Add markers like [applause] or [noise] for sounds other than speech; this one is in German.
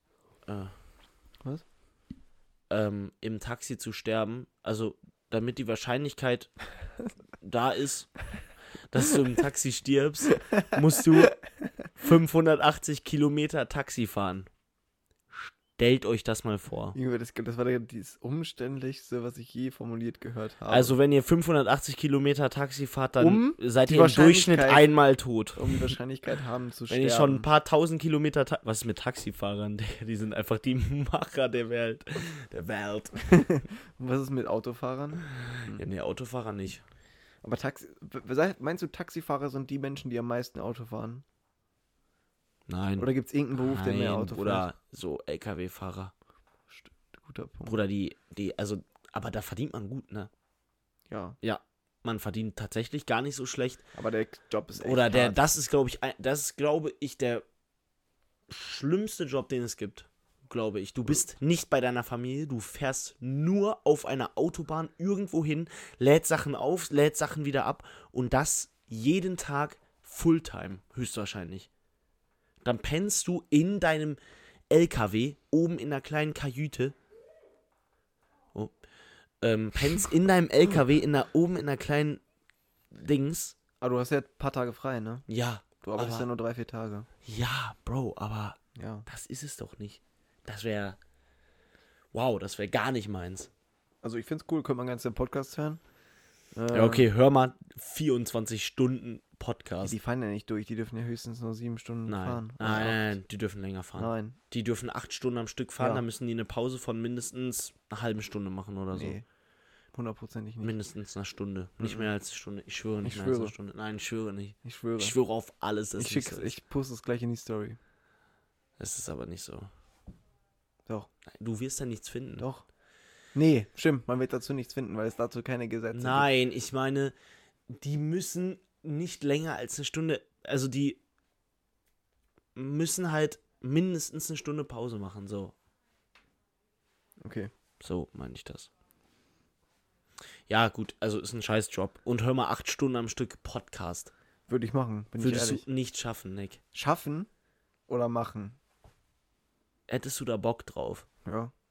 Was? Ähm, Im Taxi zu sterben. Also, damit die Wahrscheinlichkeit da ist, dass du im Taxi stirbst, musst du 580 Kilometer Taxi fahren. Stellt euch das mal vor. Junge, das, das war das umständlichste, was ich je formuliert gehört habe. Also wenn ihr 580 Kilometer Taxi fahrt, dann Um seid die ihr im Durchschnitt Wahrscheinlichkeit- einmal tot. um die Wahrscheinlichkeit haben [laughs] zu Wenn sterben. ihr schon ein paar tausend Kilometer, Ta was ist mit Taxifahrern? [laughs] Digga? Die sind einfach die Macher der Welt. Der Welt. Und was ist mit Autofahrern? Mhm. Ja, nee, Autofahrer nicht. Aber Taxi, w- sei- meinst du, Taxifahrer sind die Menschen, die am meisten Auto fahren? Nein. Oder gibt es irgendeinen Beruf, der mehr Nein, Auto fährt? Oder so LKW-Fahrer. Guter Punkt. Bruder, die, die, also, aber da verdient man gut, ne? Ja, Man verdient tatsächlich gar nicht so schlecht. aber der Job ist echt Oder der, hart. das ist, glaube ich, ein- das ist, glaube ich, der schlimmste Job, den es gibt. Glaube ich. Du bist nicht bei deiner Familie, du fährst nur auf einer Autobahn irgendwo hin, lädst Sachen auf, lädst Sachen wieder ab und das jeden Tag Fulltime, höchstwahrscheinlich. Dann pennst du in deinem LKW oben in einer kleinen Kajüte. Oh. Ähm, pennst in deinem LKW in der, oben in einer kleinen Dings. Aber du hast ja ein paar Tage frei, ne? Ja. Du arbeitest aber- ja nur drei, vier Tage. ja, Bro, aber Ja. Das ist es doch nicht. Das wäre. Wow, das wäre gar nicht meins. Also ich find's cool, könnte man ganz den Podcast hören. Äh, Ja, okay, hör mal 24 Stunden Podcast. Die fahren ja nicht durch, die dürfen ja höchstens nur sieben Stunden Nein. fahren. Oder nein, nein, acht. nein, die dürfen länger fahren. Nein. Die dürfen acht Stunden am Stück fahren, Ja. dann müssen die eine Pause von mindestens einer halben Stunde machen oder so. Nee. Hundertprozentig nicht. Mindestens eine Stunde. Nicht mehr als eine Stunde. Ich schwöre nicht Ich mehr als eine schwöre. Stunde. Nein, ich schwöre nicht. Ich schwöre. Ich schwöre auf alles, dass Ich, es nicht schick's, so ist. ich poste es gleich in die Story. Es ist aber nicht so. Doch. Nein, Du wirst da nichts finden. Doch. Nee, stimmt, man wird dazu nichts finden, weil es dazu keine Gesetze Nein, ich meine, die müssen nicht länger als eine Stunde, also die müssen halt mindestens eine Stunde Pause machen, so. gibt. Okay. So meine ich das. Ja, gut, also ist ein scheiß Job. Und hör mal acht Stunden am Stück Podcast. Würde ich machen, bin ich Würdest ehrlich. du nicht schaffen, Nick. Schaffen oder machen? Hättest du da Bock drauf? Ja.